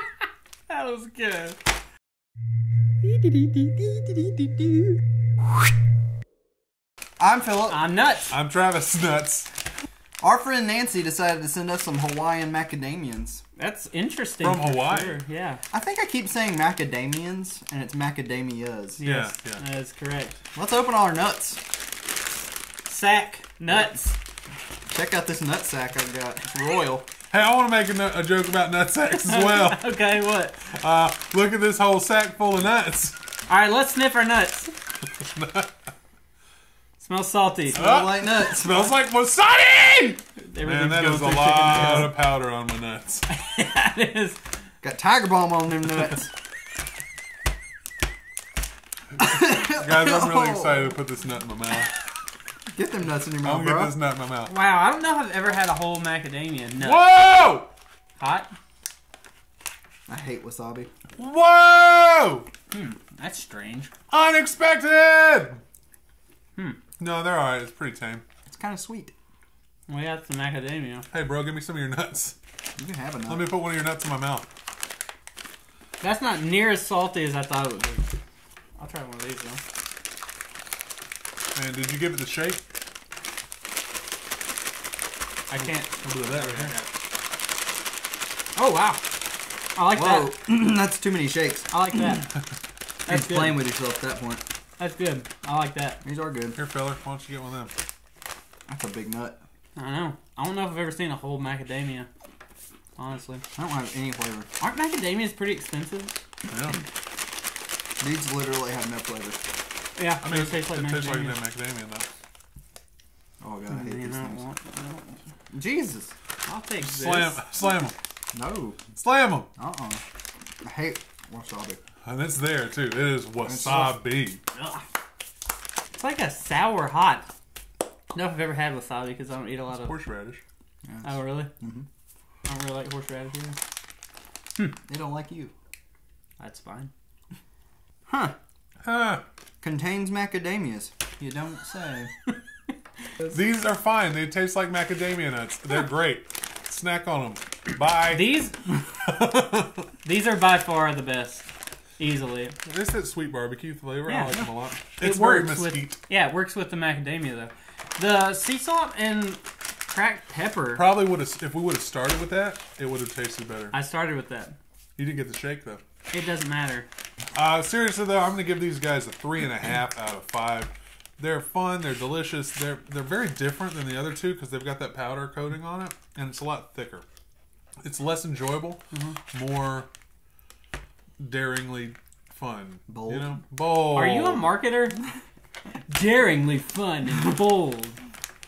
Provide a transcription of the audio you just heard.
That was good. I'm Phillip. I'm nuts. I'm Travis Nuts. Our friend Nancy decided to send us some Hawaiian macadamians. That's interesting. From Hawaii. sure, Yeah. I think I keep saying macadamians, and it's macadamias. Yeah, Yes, yeah. That is correct. Let's open all our nuts. Sack nuts. Check out this nut sack I've got. It's royal. Hey, I want to make a, a joke about nut sacks as well. okay, what? uh, look at this whole sack full of nuts. All right, let's sniff our nuts. Smells salty. Smell like nuts. Smells like wasabi! Man, Everything's that going a lot of powder on my nuts. yeah, it is. Got tiger balm on them nuts. Guys, I'm really excited to put this nut in my mouth. Get them nuts in your I'm mouth, gonna get bro. this nut in my mouth. Wow, I don't know if I've ever had a whole macadamia nut. Whoa! Hot? I hate wasabi. Whoa! Hmm, that's strange. Unexpected! Hmm. No, they're alright. It's pretty tame. It's kind of sweet. We got some macadamia. Hey, bro, give me some of your nuts. You can have a nut. Let me put one of your nuts in my mouth. That's not near as salty as I thought it would be. I'll try one of these though. And did you give it the shake? I can't. A little that right here. Oh wow. I like Whoa, that. that's too many shakes. I like that. You're That's playing with yourself at that point. That's good. I like that. These are good. Here, fella, why don't you get one of them? That's a big nut. I know. I don't know if I've ever seen a whole macadamia. Honestly, I don't have any flavor. aren't macadamias pretty expensive? Yeah. These literally have no flavor. Yeah, I mean, it tastes like it tastes like macadamia. that macadamia nut. Oh god, I hate these know things. Jesus. I'll take this. Slam, slam them, No. slam them. Uh-uh. I hate wasabi. And it's there too. It is wasabi. It's like a sour hot. I don't know if I've ever had wasabi because I don't eat a lot of. Horseradish. Oh really? Mhm. I don't really like horseradish either. They don't like you. That's fine. Huh. Huh. Contains macadamias. You don't say. These are fine. They taste like macadamia nuts. They're great. Snack on them. Bye. These these are by far the best, easily. This that sweet barbecue flavor. Yeah. I like them a lot. It It's very works mesquite. with yeah, it works with the macadamia though. The sea salt and cracked pepper. Probably would have if we would have started with that, it would have tasted better. I started with that. You didn't get the shake though. It doesn't matter. Uh, seriously though, I'm gonna give these guys a three and a half out of five. They're fun. They're delicious. They're they're very different than the other two because they've got that powder coating on it, and it's a lot thicker. It's less enjoyable, more daringly fun. Bold. You know, bold. Are you a marketer? Daringly fun and bold.